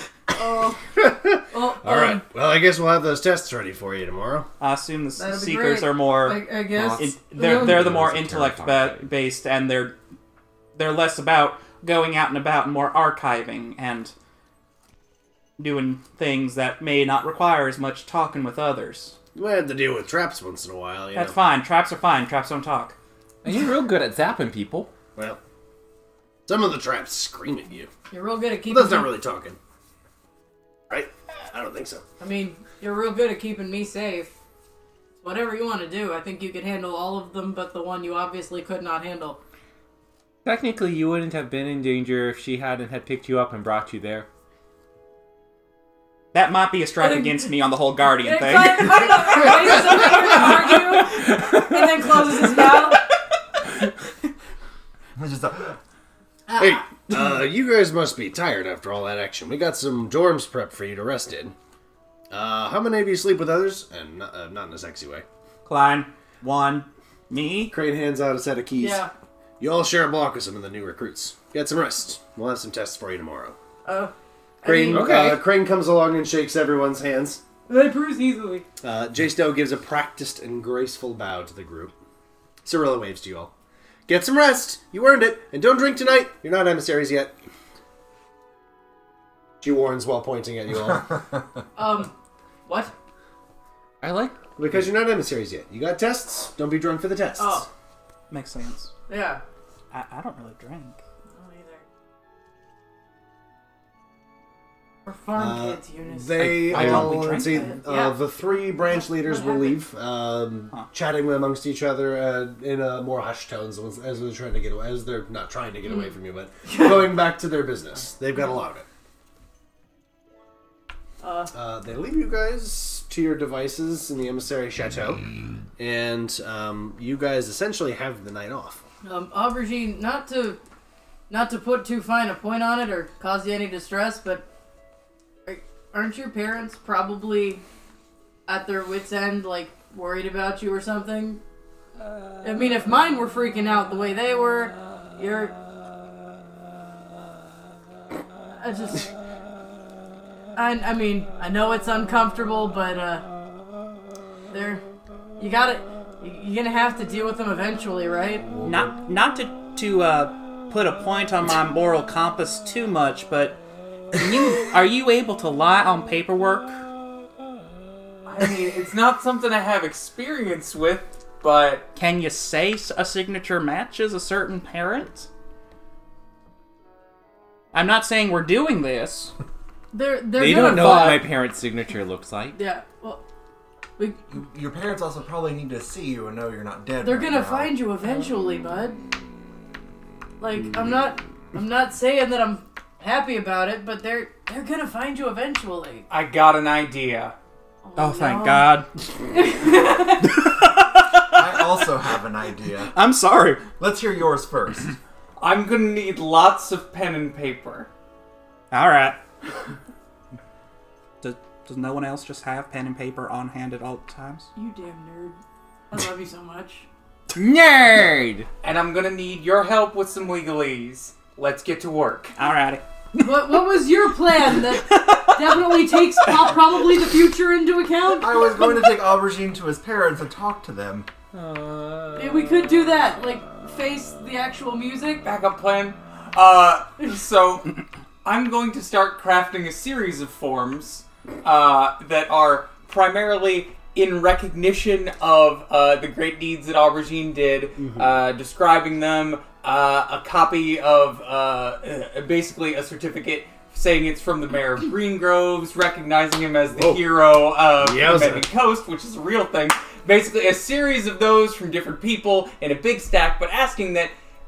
Well, All right. Well, I guess we'll have those tests ready for you tomorrow. I assume the That'd be Seekers great. are more. I, I guess. it, Yeah. they're they're the more Those are intellect ba- terrifying. based, and they're they're less about going out and about and more archiving and doing things that may not require as much talking with others. We have to deal with traps once in a while. You That's know. fine. Traps are fine. Traps don't talk. And you're real good at zapping people. Well, some of the traps scream at you. You're real good at keeping. That's not me- really talking, right? I don't think so. I mean, you're real good at keeping me safe. Whatever you want to do, I think you could handle all of them, but the one you obviously could not handle. Technically, you wouldn't have been in danger if she hadn't had picked you up and brought you there. That might be a strike think- against me on the whole guardian Kind thing. of- kind of raises up here to argue, and then closes his mouth. It's just a- Ah. Hey, uh, you guys must be tired after all that action. We got some dorms prep for you to rest in. Uh, how many of you sleep with others? And not, uh, not in a sexy way. Klein, one, me. Crane hands out a set of keys. Yeah. You all share a block with some of the new recruits. Get some rest. We'll have some tests for you tomorrow. Oh. Crane, I mean, uh, Crane comes along and shakes everyone's hands. they bruise easily. Uh, J. Stowe gives a practiced and graceful bow to the group. Cirilla waves to you all. Get some rest. You earned it. And don't drink tonight. You're not emissaries yet. She warns while pointing at you all. Um, what? I like. Because you're not emissaries yet. You got tests. Don't be drunk for the tests. Oh, Makes sense. yeah. I, I don't really drink. I don't either. We're farm Uh, kids, Eunice. They I- I don't- we all drank see, that. uh, Yeah. the three branch leaders What will happened? leave, um, Huh. chatting amongst each other uh, in uh, more hushed tones as, as they're trying to get away. As they're not trying to get Mm. away from you, but going back to their business. They've got a lot of it. Uh. Uh, they leave you guys to your devices in the emissary chateau, and um, you guys essentially have the night off. Um, aubergine, not to, not to put too fine a point on it or cause you any distress, but are- aren't your parents probably at their wits' end, like worried about you or something? I mean, if mine were freaking out the way they were, you're. I just. I, I mean, I know it's uncomfortable, but uh, they're. You gotta. You're gonna have to deal with them eventually, right? Not not to to uh, put a point on my moral compass too much, but can you are you able to lie on paperwork? I mean, it's not something I have experience with, but Can you say s- a signature matches a certain parent? I'm not saying we're doing this. They're they're They gonna don't know what my vibe. parents' signature looks like. Yeah, well, we, your parents also probably need to see you and know you're not dead. they're right gonna now. find you eventually, bud. Like I'm not I'm not saying that I'm happy about it, but they're they're gonna find you eventually. I got an idea. Oh, thank no. God. I also have an idea. I'm sorry. Let's hear yours first. I'm gonna need lots of pen and paper. All right. Does, does no one else just have pen and paper on hand at all times? You damn nerd. I love you so much. Nerd. And I'm gonna need your help with some legalese. Let's get to work. All righty. What what was your plan that definitely takes po- probably the future into account? I was going to take Aubergine to his parents and talk to them. Yeah, We could do that, like face the actual music. Backup plan? Uh, so I'm going to start crafting a series of forms uh, that are primarily in recognition of uh, the great deeds that Aubergine did, Mm-hmm. uh, describing them, uh, a copy of uh, uh, basically a certificate saying it's from the mayor of Green Groves, recognizing him as the Whoa. hero of Yowza. the Mending Coast, which is a real thing. Basically, a series of those from different people in a big stack, but asking that